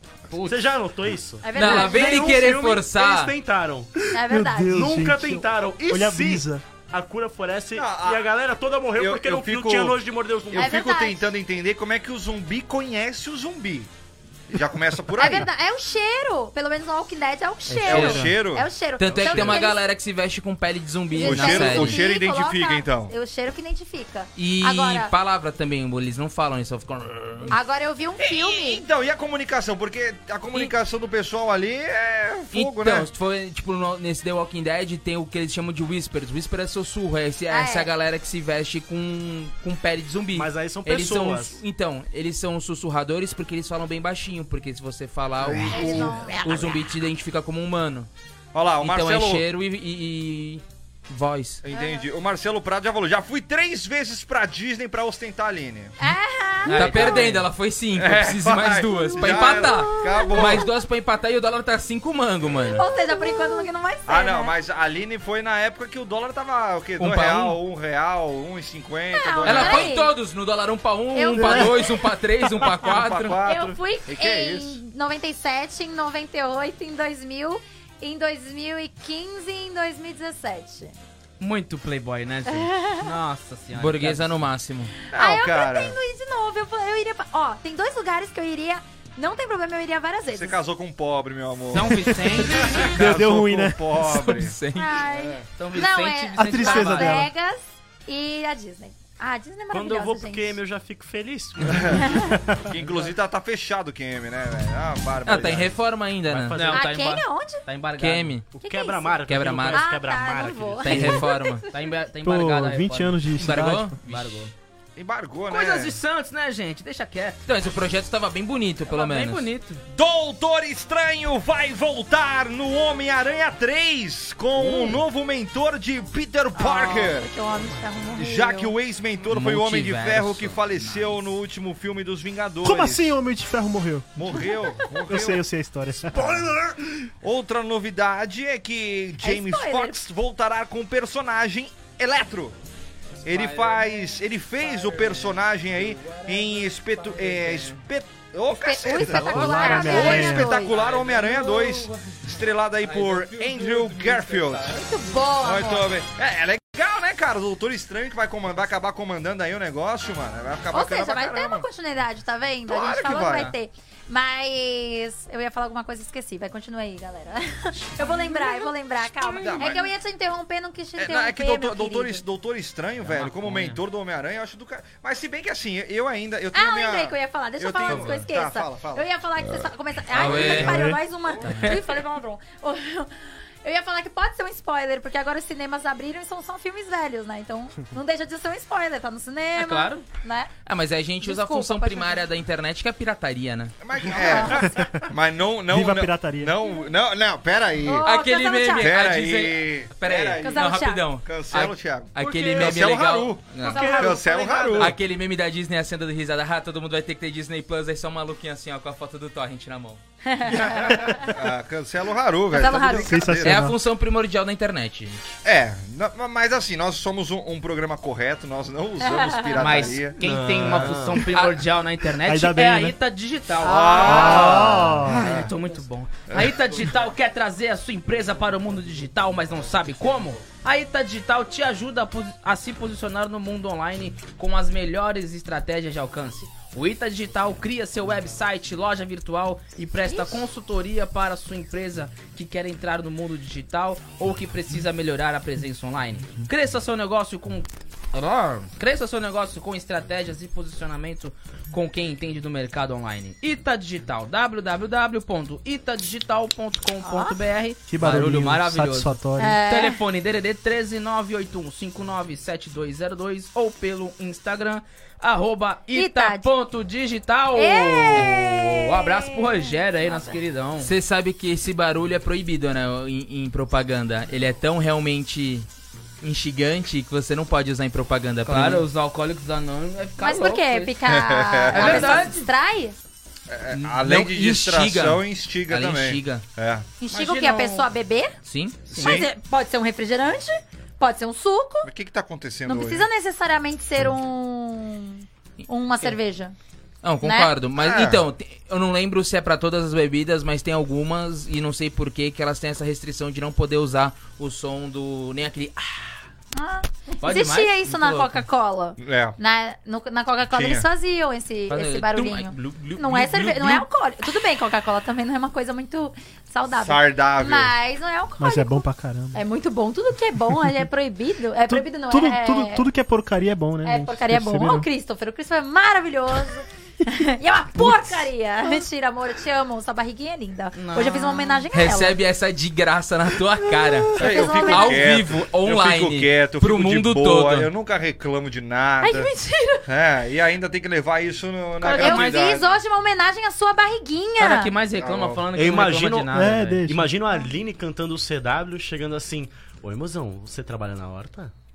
Você já notou isso? É Não, lá verdade. vem ele Nenhum querer filme forçar. Eles tentaram. É verdade. Meu Deus. Nunca gente, tentaram. E Olha a se brisa. a cura floresce Ah, e a galera toda morreu eu- porque eu não, não fico- tinha nojo de morder o zumbi. Eu É fico verdade. tentando entender como é que o zumbi conhece o zumbi. Já começa por É aí. verdade. É o cheiro. Pelo menos no Walking Dead é o cheiro. É o cheiro? É o cheiro. Tanto é que tem uma eles- galera que se veste com pele de zumbi eles na pegam série. o cheiro zumbi e identifica, colocam- então. É o cheiro que identifica. E Agora, palavra também, eles não falam, eles só ficam. agora eu vi um E- filme. Então, e a comunicação? Porque a comunicação do pessoal ali é fogo, então, né? se for, tipo, no- nesse The Walking Dead tem o que eles chamam de whispers. Whisper é sussurro, é, esse- é Ah, é. essa galera que se veste com, com pele de zumbi. Mas aí são Eles são, pessoas. os- então, eles são os sussurradores porque eles falam bem baixinho, porque se você falar, o, Eles não- o, o zumbi te identifica como humano. Olha lá, o então Marcelo. é cheiro e, e- e voz. Entendi. O Marcelo Prado já falou: já fui três vezes pra Disney pra ostentar a linha. É tá perdendo, ela foi cinco, eu preciso de mais duas pra Já empatar. era. Acabou. Mais duas pra empatar e o dólar tá cinco mango, mano. Ou seja, por enquanto não vai ser. Ah, não, né? mas a Aline foi na época que o dólar tava o quê? Um Dois pra real, um real, um e cinquenta, Não, dois Ela real, foi Peraí. em todos, no dólar um pra um, Eu um pra fui. dois, um pra três, um pra um pra quatro. quatro. Eu fui Que que é isso? em 97, em 98, em 2000, em 2015 e em 2017. Muito playboy, né, gente? Nossa senhora. Burguesa no máximo. Aí Não, eu Ah, cara. pretendo ir de novo. Eu, eu iria. pra- Ó, tem dois lugares que eu iria. Não tem problema, eu iria várias vezes. Você casou com um pobre, meu amor. São Vicente. Você Deu- deu casou ruim, com um né? Pobre. Vicente. Ai. né? Então, Não, Vicente, é- Vicente A tristeza Barbalho. dela. Vegas e a Disney. Ah, a Disney é Quando eu maravilhosa, vou pro gente. QM eu já fico feliz. Que inclusive tá, tá fechado o QM, né, velho? Ah, barba. Ah, tá em reforma ainda, né? fazer- Não, Ah, tá, quem embar... é onde? tá embargado. QM, O que é quebra-mara. isso? Quebra-mara. Ah, tá, quebra-mara. eu não vou. tá em reforma. Tá, emba... tá Pô, embargado. 20 anos de É. Embargou? cidade. Embargou. Embargou, né? Coisas de Santos, né, gente? Deixa quieto. Então, esse projeto tava bem bonito, pelo Tava menos. Bem bonito. Doutor Estranho vai voltar no Homem-Aranha 3 com o novo mentor de Peter Parker. Que um o homem de ferro morreu. Já que o ex-mentor foi o Homem de Multiverso. Ferro que faleceu no último filme dos Vingadores. Como assim o Homem de Ferro morreu? Morreu, morreu. Eu sei, eu sei a história. Outra novidade é que James spoiler. Fox voltará com o personagem Eletro. Ele faz. Ele fez o personagem aí em espeto. É, espeto. Ô, O caceta! espetacular Nossa, O Homem-Aranha dois. espetacular Homem-Aranha 2, estrelado aí por Andrew Garfield. Muito boa, amor. Muito bem. É, é legal, né, cara? O Doutor Estranho que vai, comandar, vai acabar comandando aí o negócio, mano. Vai ficar Ou Tá bacana seja, pra vai ter caramba. uma continuidade, tá vendo? a Claro gente que falou que vai. vai. ter. Mas eu ia falar alguma coisa e esqueci. Vai, continua aí, galera. eu vou lembrar, eu vou lembrar, calma. Não, mas- é que eu ia te interromper, não quis te É, interromper, não, é que doutor, um meu doutor, querido. Doutor É Estranho, velho, como maconha. mentor do Homem-Aranha, eu acho do cara. Mas se bem que assim, eu ainda. Eu tenho Ah, minha... lembrei que eu ia falar. Deixa eu, eu falar tenho- antes que eu Tá, esqueça. fala, fala. Eu ia falar que você só começa. Ai, Aue, puta que pariu, aue. mais uma. Ih, falei palavrão. Oh, Eu ia falar que pode ser um spoiler, porque agora os cinemas abriram e são só filmes velhos, né? Então não deixa de ser um spoiler, tá no cinema. É claro. Né? Ah, mas a gente usa a Desculpa, função pode primária da internet, que é a pirataria, né? Ah. Mas, é, mas não, não. Viva a não- pirataria. Não, não, não, peraí. Ô, Aquele cancela o meme. Thiago. Pera Peraí. aí. Pera aí, Peraí. não, Cancela o Thiago. rapidão. Cancela o Thiago. Aquele meme é Cancela o legal. Haru. Não. Cancela o Haru. Aquele meme da Disney, a cena do risada, ah, todo mundo vai ter que ter Disney Plus, aí só um maluquinho assim, ó, com a foto do Torrent na mão. Ah, cancela o Haru, velho. Cancela o Tá Haru. de brincadeira. É a Não. função primordial da internet, gente. É, não, mas assim, nós somos um, um programa correto, nós não usamos Mas pirataria. quem tem uma função primordial na internet Ainda bem, é né? a Ita Digital. Ah, Ai, eu tô muito bom. A Ita Digital quer trazer a sua empresa para o mundo digital, mas não sabe como? A Ita Digital te ajuda a, posi- a se posicionar no mundo online com as melhores estratégias de alcance. O Ita Digital cria seu website, loja virtual e presta consultoria para sua empresa que quer entrar no mundo digital ou que precisa melhorar a presença online. Cresça seu negócio com Cresça seu negócio com estratégias e posicionamento com quem entende do mercado online. Ita Digital, www.itadigital.com.br. Que barulho barulho Ah, maravilhoso. Satisfatório. É. Telefone DDD 13 981 597202 ou pelo Instagram, arroba Ita. ita.digital. Ê! Um abraço pro Rogério aí, nosso queridão. Você sabe que esse barulho é proibido, né? Em, em propaganda. Ele é tão realmente instigante que você não pode usar em propaganda. Pra Claro, mim- os alcoólicos anônimos vai ficar Mas por louco, quê? hein? Fica. A pessoa se É verdade. É distrai? É, Além Não, de instiga. distração, instiga Ela também. instiga. É. Instiga o Imagina que? A um- pessoa a beber? Sim? Sim. Mas é- pode ser um refrigerante, pode ser um suco. Mas o que que tá acontecendo Não hoje? precisa necessariamente ser um. Uma cerveja. Né? Não, concordo. Mas Ah. É. então, te- eu não lembro se é pra todas as bebidas, mas tem algumas e não sei por que que elas têm essa restrição de não poder usar o som do nem aquele ah, Ah, Pode existia mais? isso Muito na louco. Coca-Cola. É. Na, no- na Coca-Cola Tinha. eles faziam esse, esse barulhinho. Blu, um, blu, Não é blu, blu, cerveja, não é blu. alcoólico. Tudo bem, Coca-Cola também não é uma coisa muito saudável. Sardável. Mas não é alcoólico. Mas é bom pra caramba. É muito bom. Tudo que é bom ele é proibido. É Tu- proibido, não tudo, é? Tudo, tudo que é porcaria é bom, né? É, gente? porcaria é bom. Ó, Perceberam? o Christopher. O Christopher é maravilhoso. e é uma porcaria. Mentira, amor. Eu te amo. Sua barriguinha é linda. Hoje eu fiz uma homenagem a Recebe essa de graça na tua cara. É, eu fiz uma fico homenagem. Ao quieto, vivo, Eu online, fico quieto, eu pro fico de mundo boa, todo. Eu nunca reclamo de ela. nada. Ai, que mentira. É, e ainda tem que levar isso no, na Eu gratuidade. fiz hoje uma homenagem à sua barriguinha. O cara que mais reclama Não. falando que Eu não reclama imagino- de nada. É, velho. deixa. Imagina a Aline cantando o CW, chegando assim... Oi, mozão, você trabalha na horta?